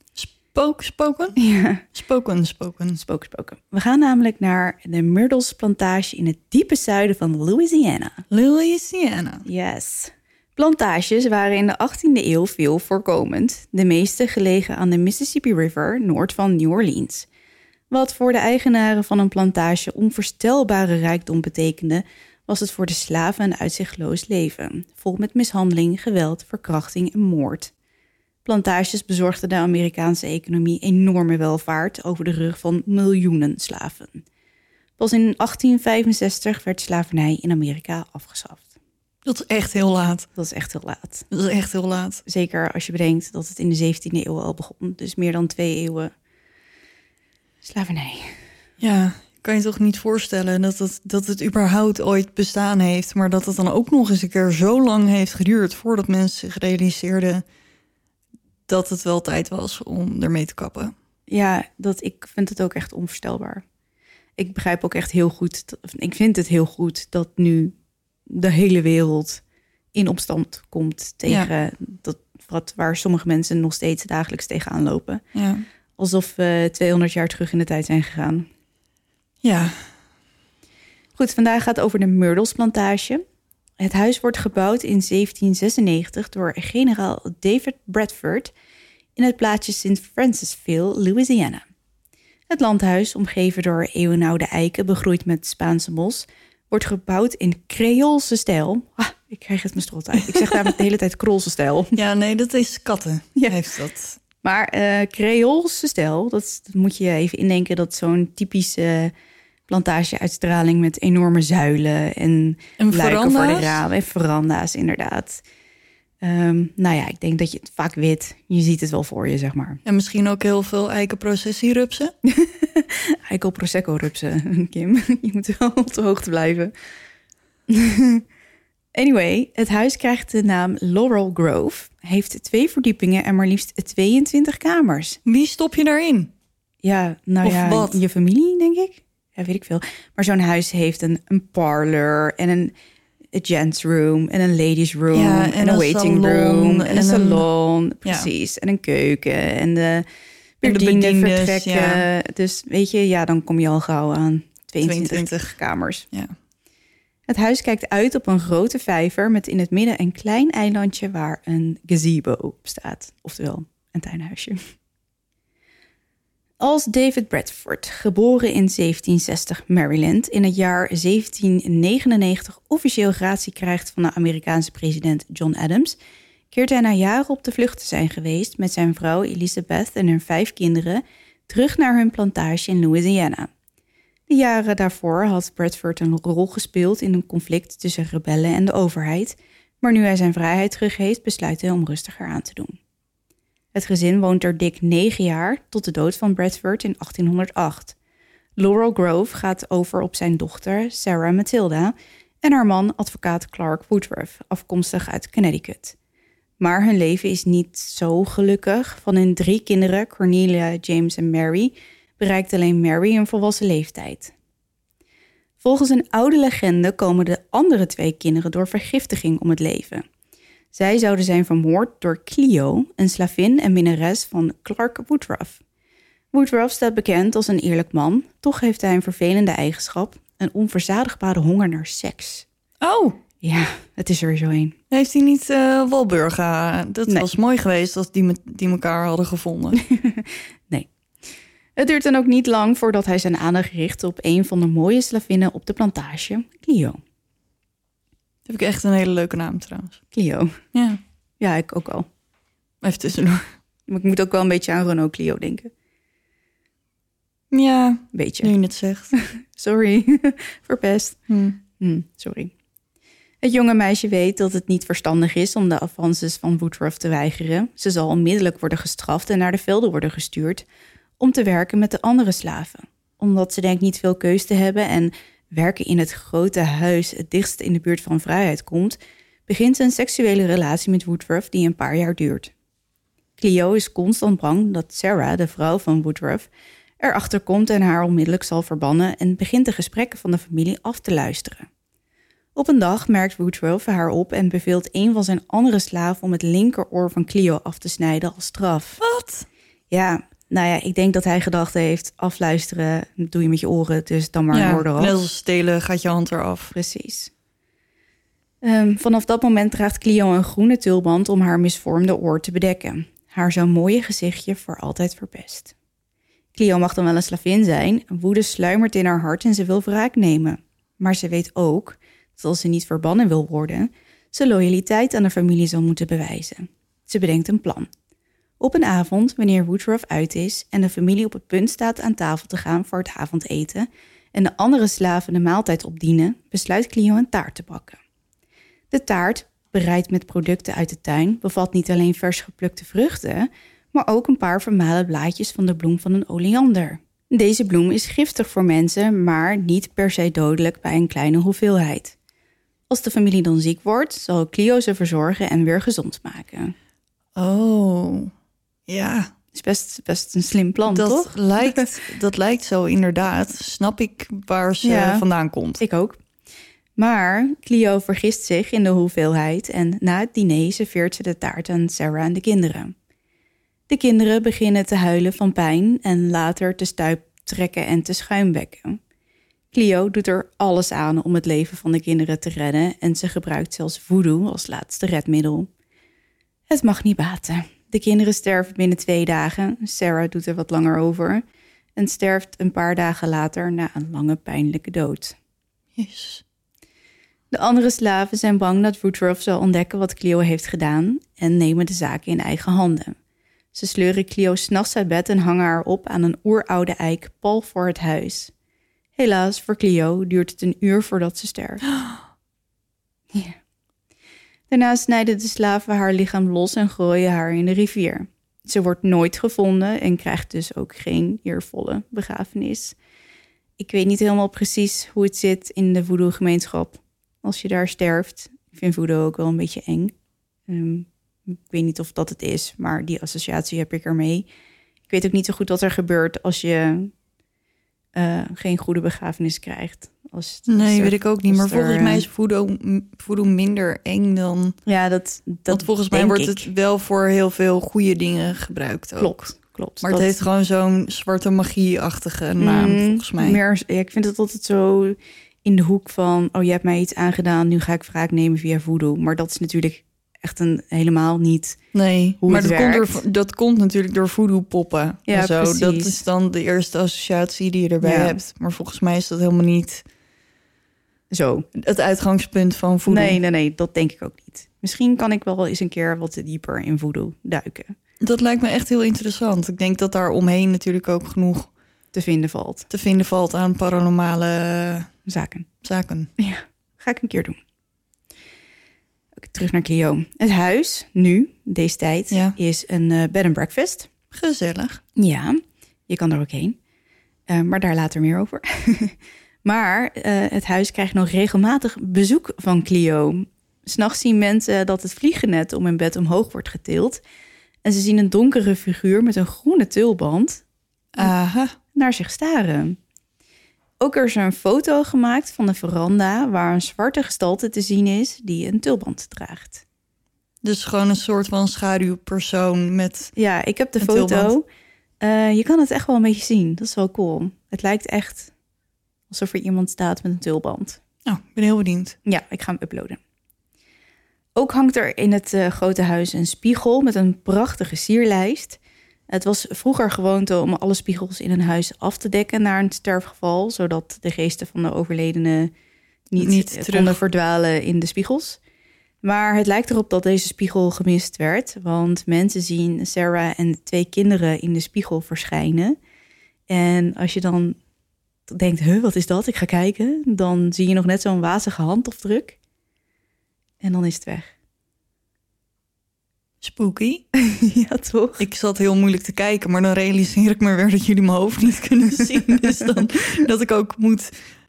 Spook, spoken? Ja, Spoken, spoken. spookspoken. We gaan namelijk naar de Myrtles plantage in het diepe zuiden van Louisiana. Louisiana. Yes. Plantages waren in de 18e eeuw veel voorkomend, de meeste gelegen aan de Mississippi River, noord van New Orleans. Wat voor de eigenaren van een plantage onvoorstelbare rijkdom betekende, was het voor de slaven een uitzichtloos leven, vol met mishandeling, geweld, verkrachting en moord. Plantages bezorgden de Amerikaanse economie enorme welvaart over de rug van miljoenen slaven. Pas in 1865 werd slavernij in Amerika afgeschaft. Dat is echt heel laat. Dat is echt heel laat. Dat is echt heel laat. Zeker als je bedenkt dat het in de 17e eeuw al begon. Dus meer dan twee eeuwen slavernij. Ja, kan je toch niet voorstellen dat het, dat het überhaupt ooit bestaan heeft, maar dat het dan ook nog eens een keer zo lang heeft geduurd voordat mensen zich realiseerden dat het wel tijd was om ermee te kappen. Ja, dat, ik vind het ook echt onvoorstelbaar. Ik begrijp ook echt heel goed, ik vind het heel goed dat nu de hele wereld in opstand komt tegen dat, wat, waar sommige mensen nog steeds dagelijks tegenaan lopen. Ja. Alsof we 200 jaar terug in de tijd zijn gegaan. Ja, Goed, vandaag gaat het over de Myrtles plantage. Het huis wordt gebouwd in 1796 door generaal David Bradford in het plaatsje St. Francisville, Louisiana. Het landhuis, omgeven door eeuwenoude eiken begroeid met Spaanse mos, wordt gebouwd in Creoolse stijl. Ah, ik krijg het mijn strot uit. Ik zeg daar de hele tijd Kroolse stijl. ja nee, dat is katten. Ja. Heeft dat. Maar eh Creoolse stijl, dat moet je even indenken dat zo'n typische plantageuitstraling met enorme zuilen en En luiken voor de ramen en veranda's inderdaad. Ehm, nou ja, ik denk dat je het vaak weet. Je ziet het wel voor je, zeg maar. En misschien ook heel veel eikenprocessierupsen. Eikel Prosecco rupsen, Kim. Je moet wel op de hoogte blijven. anyway, het huis krijgt de naam Laurel Grove. Heeft twee verdiepingen en maar liefst 22 kamers. Wie stop je daarin? Ja, nou Of ja, wat? je familie, denk ik. Ja, weet ik veel. Maar zo'n huis heeft een, een parlor en een, een gents room en een ladies room Ja, en, en een waiting salon room en, en een een- salon, precies. En een keuken en de En de bedienden bediendes, vertrekken. ja. Dus weet je, ja, dan kom je al gauw aan 22, 22. kamers. Ja. Het huis kijkt uit op een grote vijver met in het midden een klein eilandje waar een gazebo op staat. Oftewel, een tuinhuisje. Als David Bradford, geboren in 1760 Maryland, in het jaar 1799 officieel gratie krijgt van de Amerikaanse president John Adams, keert hij na jaren op de vlucht te zijn geweest met zijn vrouw Elizabeth en hun vijf kinderen terug naar hun plantage in Louisiana. De jaren daarvoor had Bradford een rol gespeeld in een conflict tussen rebellen en de overheid, maar nu hij zijn vrijheid terug heeft, besluit hij om rustiger aan te doen. Het gezin woont er dik negen jaar tot de dood van Bradford in 1808. Laurel Grove gaat over op zijn dochter Sarah Matilda en haar man advocaat Clark Woodruff, afkomstig uit Connecticut. Maar hun leven is niet zo gelukkig. Van hun drie kinderen, Cornelia, James en Mary, bereikt alleen Mary een volwassen leeftijd. Volgens een oude legende komen de andere twee kinderen door vergiftiging om het leven. Zij zouden zijn vermoord door Clio, een slavin en minnares van Clark Woodruff. Woodruff staat bekend als een eerlijk man, toch heeft hij een vervelende eigenschap: een onverzadigbare honger naar seks. Oh, Ja, het is er zo een. heeft hij niet eh Walburga? Dat Nee. was mooi geweest als die, me- die elkaar hadden gevonden. Het duurt dan ook niet lang voordat hij zijn aandacht richt op een van de mooie slavinnen op de plantage, Clio. Heb ik echt een hele leuke naam trouwens. Clio. Ja, Ja, ik ook al. even tussendoor. Maar ik moet ook wel een beetje aan Renault Clio denken. Ja, beetje. nu je het zegt. Sorry, verpest. Hm. Hm, sorry. Het jonge meisje weet dat het niet verstandig is om de avances van Woodruff te weigeren. Ze zal onmiddellijk worden gestraft en naar de velden worden gestuurd om te werken met de andere slaven. Omdat ze denkt niet veel keus te hebben en werken in het grote huis het dichtst in de buurt van vrijheid komt, begint een seksuele relatie met Woodruff die een paar jaar duurt. Clio is constant bang dat Sarah, de vrouw van Woodruff, erachter komt en haar onmiddellijk zal verbannen en begint de gesprekken van de familie af te luisteren. Op een dag merkt Woodruff haar op en beveelt een van zijn andere slaven om het linkeroor van Clio af te snijden als straf. Wat? Ja, nou ja, ik denk dat hij gedacht heeft: afluisteren doe je met je oren, dus dan maar ja, oor eraf. net als stelen gaat je hand eraf. Precies. Ehm, vanaf dat moment draagt Clio een groene tulband om haar misvormde oor te bedekken. Haar zo mooie gezichtje voor altijd verpest. Clio mag dan wel een slavin zijn, woede sluimert in haar hart en ze wil wraak nemen. Maar ze weet ook dat als ze niet verbannen wil worden, ze loyaliteit aan de familie zal moeten bewijzen. Ze bedenkt een plan. Op een avond, wanneer Woodruff uit is en de familie op het punt staat aan tafel te gaan voor het avondeten en de andere slaven de maaltijd opdienen, besluit Clio een taart te bakken. De taart, bereid met producten uit de tuin, bevat niet alleen vers geplukte vruchten, maar ook een paar vermalen blaadjes van de bloem van een oleander. Deze bloem is giftig voor mensen, maar niet per se dodelijk bij een kleine hoeveelheid. Als de familie dan ziek wordt, zal Clio ze verzorgen en weer gezond maken. Oh, ja. is best, best een slim plan, dat, toch? Lijkt, dat lijkt zo inderdaad. Snap ik waar ze Ja. vandaan komt. Ik ook. Maar Clio vergist zich in de hoeveelheid en na het diner serveert ze de taart aan Sarah en de kinderen. De kinderen beginnen te huilen van pijn en later te stuiptrekken en te schuimbekken. Clio doet er alles aan om het leven van de kinderen te redden en ze gebruikt zelfs voodoo als laatste redmiddel. Het mag niet baten. De kinderen sterven binnen twee dagen. Sarah doet er wat langer over en sterft een paar dagen later na een lange pijnlijke dood. Jezus. De andere slaven zijn bang dat Woodruff zal ontdekken wat Clio heeft gedaan en nemen de zaken in eigen handen. Ze sleuren Clio s'nachts uit bed en hangen haar op aan een oeroude eik pal voor het huis. Helaas, voor Clio duurt het een uur voordat ze sterft. Ja. Daarna snijden de slaven haar lichaam los en gooien haar in de rivier. Ze wordt nooit gevonden en krijgt dus ook geen eervolle begrafenis. Ik weet niet helemaal precies hoe het zit in de voodoo-gemeenschap als je daar sterft. Ik vind voodoo ook wel een beetje eng. Ehm, ik weet niet of dat het is, maar die associatie heb ik ermee. Ik weet ook niet zo goed wat er gebeurt als je eh, geen goede begrafenis krijgt. Als, als Nee, er- weet ik ook niet. Maar er, volgens mij is voodoo, voodoo minder eng dan... Ja, dat, dat want volgens mij wordt ik. het wel voor heel veel goede dingen gebruikt ook. Klopt, klopt. Maar Dat- het heeft gewoon zo'n zwarte magie-achtige naam, Mm, volgens mij. Meer, ja, ik vind het altijd zo in de hoek van... oh, je hebt mij iets aangedaan, nu ga ik wraak nemen via voodoo. Maar dat is natuurlijk echt een helemaal niet... Nee, hoe maar dat komt, door, dat komt natuurlijk door voodoo-poppen. Ja, en zo. Dat precies. is dan de eerste associatie die je erbij Ja. hebt. Maar volgens mij is dat helemaal niet Zo. het uitgangspunt van voodoo. Nee, nee, nee, dat denk ik ook niet. Misschien kan ik wel eens een keer wat dieper in voodoo duiken. Dat lijkt me echt heel interessant. Ik denk dat daar omheen natuurlijk ook genoeg Te vinden valt. te vinden valt aan paranormale Zaken. zaken. Ja, ga ik een keer doen. Terug naar Clio. Het huis, nu, deze tijd, Ja. is een eh, bed and breakfast. Gezellig. Ja, je kan er ook heen. Eh, maar daar later meer over. maar eh, het huis krijgt nog regelmatig bezoek van Clio. S'nachts zien mensen dat het vliegennet om hun bed omhoog wordt getild. En ze zien een donkere figuur met een groene tulband. Aha. naar zich staren. Ook er is er een foto gemaakt van de veranda waar een zwarte gestalte te zien is die een tulband draagt. Dus gewoon een soort van schaduwpersoon met... Ja, ik heb de foto. Eh, je kan het echt wel een beetje zien. Dat is wel cool. Het lijkt echt alsof er iemand staat met een tulband. Nou, ik ben heel benieuwd. Ja, ik ga hem uploaden. Ook hangt er in het eh, grote huis een spiegel met een prachtige sierlijst. Het was vroeger gewoonte om alle spiegels in een huis af te dekken na een sterfgeval, zodat de geesten van de overledene niet, Niet eh, terug. konden verdwalen in de spiegels. Maar het lijkt erop dat deze spiegel gemist werd, want mensen zien Sarah en de twee kinderen in de spiegel verschijnen. En als je dan denkt, huh, wat is dat? Ik ga kijken. Dan zie je nog net zo'n wazige handafdruk. En dan is het weg. Spooky. ja, toch? Ik zat heel moeilijk te kijken, maar dan realiseer ik me weer dat jullie mijn hoofd niet kunnen zien. Dus dan dat ik ook moet